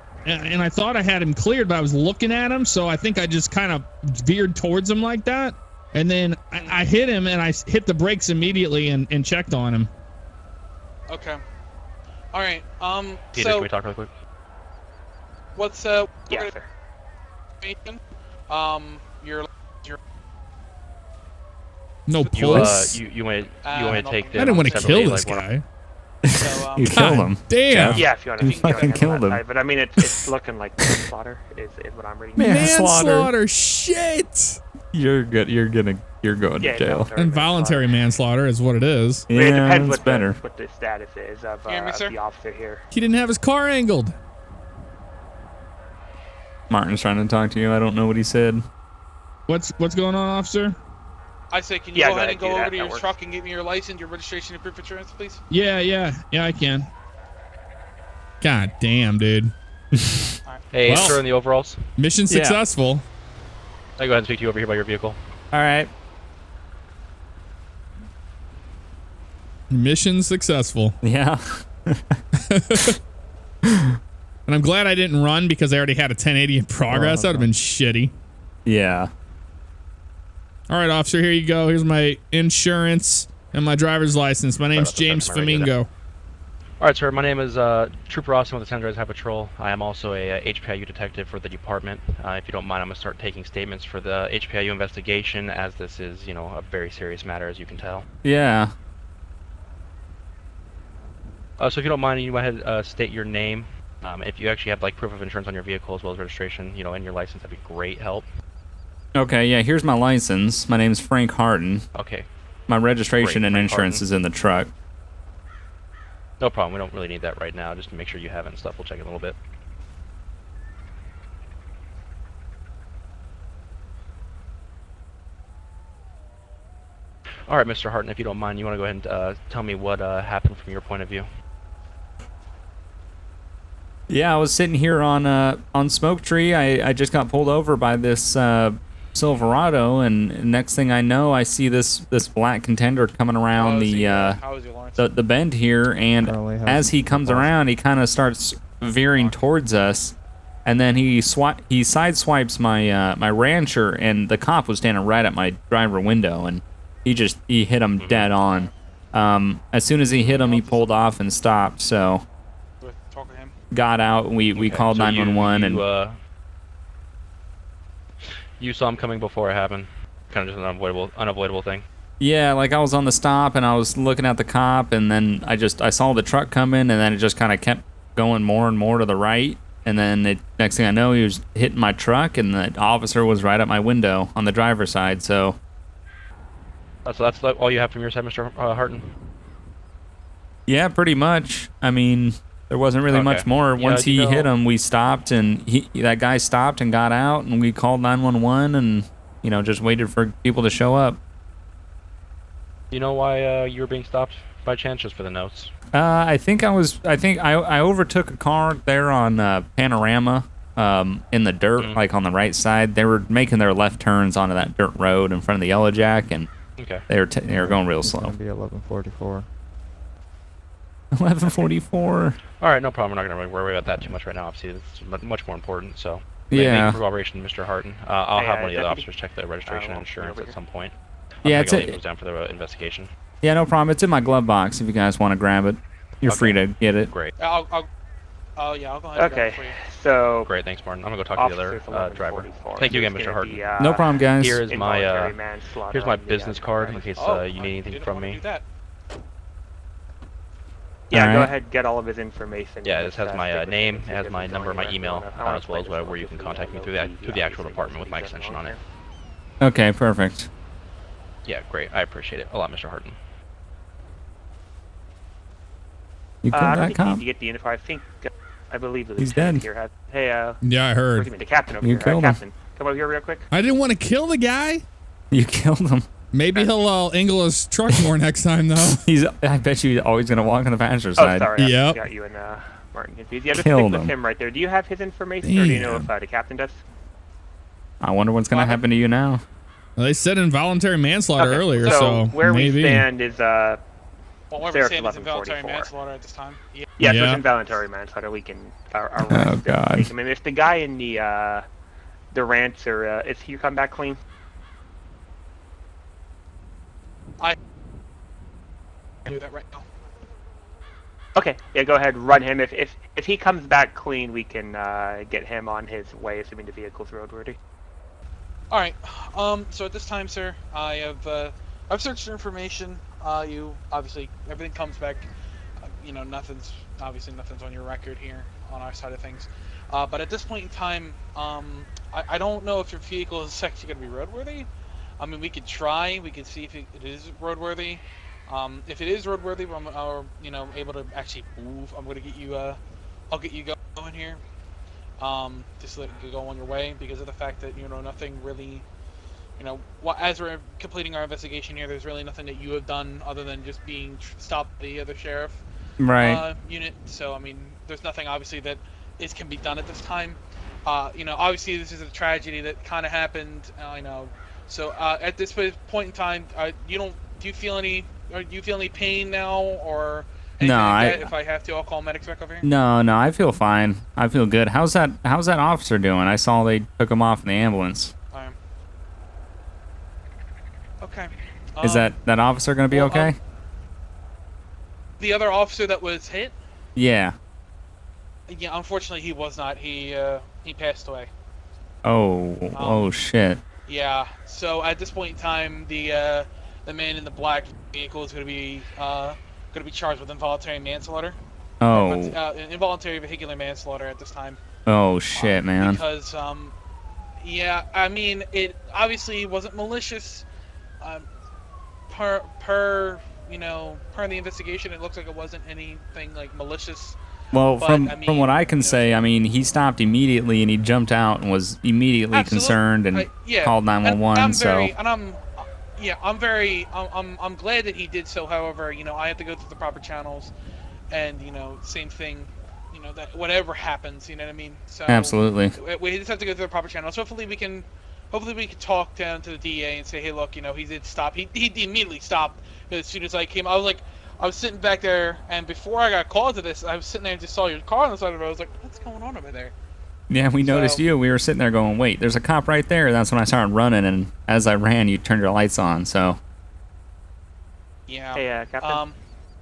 and, and I thought I had him cleared, but I was looking at him, so I think I just kind of veered towards him like that, and then I, I hit him and I hit the brakes immediately and, and checked on him. okay. All right. Um, Peter, so can we talk real quick? what's uh Yeah, sir. information? Um, your Your. No You, uh, pulse. you, you want to, Uh, you want no to take problem. the I didn't want to kill like, this one of- guy. so um, You killed him. Damn. Yeah, if you want to. You fucking killed him. But I mean, it's, it's looking like manslaughter is, is what I'm reading. Man. Manslaughter. Manslaughter. Shit. You're good. You're gonna. You're going Yeah, to jail. involuntary Involuntary manslaughter is what it is. I mean, it Yeah, depends it's what better. The, what the status is of, uh, me, of the officer here. He didn't have his car angled. Martin's trying to talk to you. I don't know what he said. What's what's going on, officer? I say, can you Yeah, go go ahead ahead, and go do over that, to that your works. truck and get me your license, your registration, and proof of insurance, please? Yeah, yeah, yeah. I can. God damn, dude. Hey, Well- sir, in the overalls. Mission Yeah. Successful. I go ahead and speak to you over here by your vehicle. All right. Mission successful. Yeah. And I'm glad I didn't run because I already had a 1080 in progress. Oh, that would have been shitty. Yeah. All right, officer, here you go. Here's my insurance and my driver's license. My name's about the James second my radio Flamingo. All right, sir. My name is uh, Trooper Austin with the San Andreas High Patrol. I am also a, uh HPIU detective for the department. Uh, if you don't mind, I'm gonna start taking statements for the HPIU investigation, as this is, you know, a very serious matter, as you can tell. Yeah. Uh, so if you don't mind, you go ahead and uh, state your name. Um, if you actually have like proof of insurance on your vehicle as well as registration, you know, and your license, that'd be great help. Okay. Yeah. Here's my license. My name's Frank Harden. Okay. My registration Great, and Frank insurance Harden. is in the truck. No problem. We don't really need that right now. Just to make sure you have it and stuff. We'll check in a little bit. All right, Mr. Harden, if you don't mind, you want to go ahead and uh, tell me what uh, happened from your point of view? Yeah, I was sitting here on uh on Smoke Tree. I, I just got pulled over by this uh, Silverado, and next thing I know, I see this this black contender coming around How's the he, uh, how is he, Lawrence? the the bend here, and as he comes around, he kind of starts veering towards us, and then he swi- he sideswipes my uh, my rancher, and the cop was standing right at my driver window, and he just he hit him dead on. Um, as soon as he hit him, he pulled off and stopped. So Go Talk to him. got out, we we Okay, called so you- 911, you, and uh, you saw him coming before it happened. Kind of just an unavoidable, unavoidable thing. Yeah, like I was on the stop and I was looking at the cop and then I just I saw the truck coming and then it just kind of kept going more and more to the right and then it, next thing I know he was hitting my truck and the officer was right at my window on the driver's side. So Uh, so that's all you have from your side, Mr. Uh, Harden. yeah, pretty much. I mean, there wasn't really much more. Yeah, Once he know- hit him, we stopped and he that guy stopped and got out and we called 911 and you know just waited for people to show up. You know why uh, you were being stopped by chance, just for the notes? Uh, I think I was. I think I, I overtook a car there on uh, Panorama, um, in the dirt, Mhm. like on the right side. They were making their left turns onto that dirt road in front of the Yellow Jack, and Okay. they were t- they were going real It's slow. gonna be 11:44. 11:44. All right, no problem. We're not going to really worry about that too much right now. Obviously, it's much more important. So, ma- Yeah. Make corroboration, Mr. Harden. Uh, I'll Hey, have uh, one of the other officers check the registration Uh, and insurance at some point. Yeah, I'll it's take all a- the goes down for the uh, investigation. Yeah, no problem. It's in my glove box. If you guys want to grab it, you're free to get it. Great. I'll, I'll, oh yeah, I'll go ahead. and grab Okay, it for you. so Great. Thanks, Martin. I'm going to go talk to the other uh, driver. Thank you again, Mr. gonna Harden. be, uh, No problem, guys. Here is my uh, here's my on the, uh, business card in driver. case Oh, uh, you need anything from wanna me. Do that. Yeah, go Alright. ahead, get all of his information. Yeah, this has my uh, name, it has my number, my email, uh, as well as explain where you can contact me through the through the actual department with my extension on it. Okay, perfect. Yeah, great. I appreciate it a lot, Mr. Harden. You here. Uh, killed I don't think you need to get the info. I think, uh, I believe the He's dead. here has. Hey, uh, Yeah, I heard. he? The captain over You here. killed uh, him. captain, come over here real quick. I didn't want to kill the guy. You killed him. Maybe he'll uh, angle his truck more next time, though. He's. I bet you he's always gonna walk on the passenger side. Oh, side. sorry. I got you and uh, Martin confused. Yeah, just Killed stick with him. him right there. Do you have his information, or do you know if uh, the captain does? I wonder what's gonna happen to you now. Well, they said involuntary manslaughter Okay, earlier, so, where maybe. we stand is uh, Well, what Sarah's we're saying is involuntary manslaughter at this time. Yeah. yeah, so it's involuntary manslaughter. We can. Our, our Oh, God. I mean, if the guy in the uh, the rancher, uh, is he come back clean? Do that right now. Okay, yeah, go ahead, run him. If if if he comes back clean, we can uh, get him on his way, assuming the vehicle's roadworthy. All right. Um. So at this time, sir, I have uh, I've searched your information. Uh, you obviously everything comes back. Uh, you know, nothing's obviously nothing's on your record here on our side of things. Uh, but at this point in time, um, I, I don't know if your vehicle is actually going to be roadworthy. I mean, we could try. We could see if it, it is roadworthy. Um, if it is roadworthy, I'm, or you know, able to actually move, I'm going to get you. Uh, I'll get you going here. Um, just let you go on your way because of the fact that you know nothing really. You know, as we're completing our investigation here, there's really nothing that you have done other than just being stopped by the other sheriff Right. uh, unit. So I mean, there's nothing obviously that is can be done at this time. Uh, you know, obviously this is a tragedy that kind of happened. Uh, I know. So uh, at this point in time, uh, you don't do you feel any? Do you feel any pain now, or No, like I- that? If I have to, I'll call medics back over here. No, no, I feel fine. I feel good. How's that? How's that officer doing? I saw they took him off in the ambulance. Um, okay. Is Um, that that officer gonna be well, okay? um, the other officer that was hit? yeah. Yeah, unfortunately, he was not. He uh, he passed away. Oh, oh shit. Yeah. So at this point in time, the uh, the man in the black vehicle is going to be uh, going to be charged with involuntary manslaughter. Oh, Uh, involuntary vehicular manslaughter at this time. oh shit, man. Because um, yeah, I mean, it obviously wasn't malicious. Um, per per you know, per the investigation, it looks like it wasn't anything like malicious. Well, But, from I from what I can you know- say, I mean, he stopped immediately and he jumped out and was immediately Absolute- concerned and I- yeah, called and 911. I'm So very, and I'm, yeah, I'm very, I'm, I'm, I'm glad that he did so. However, you know, I have to go through the proper channels, and you know, same thing, you know, that whatever happens, you know what I mean. So absolutely. we- we just have to go through the proper channels. Hopefully, we can, hopefully, we can talk down to the DA and say, hey, look, you know, he did stop. He, he immediately stopped as soon as I came. I was like, I was sitting back there, and before I got called to this, I was sitting there and just saw your car on the side of the road. I was like, what's going on over there? Yeah, we noticed So- you. We were sitting there going, "Wait, there's a cop right there." That's when I started running, and as I ran, you turned your lights on. So Yeah. Hey, uh, Captain. um.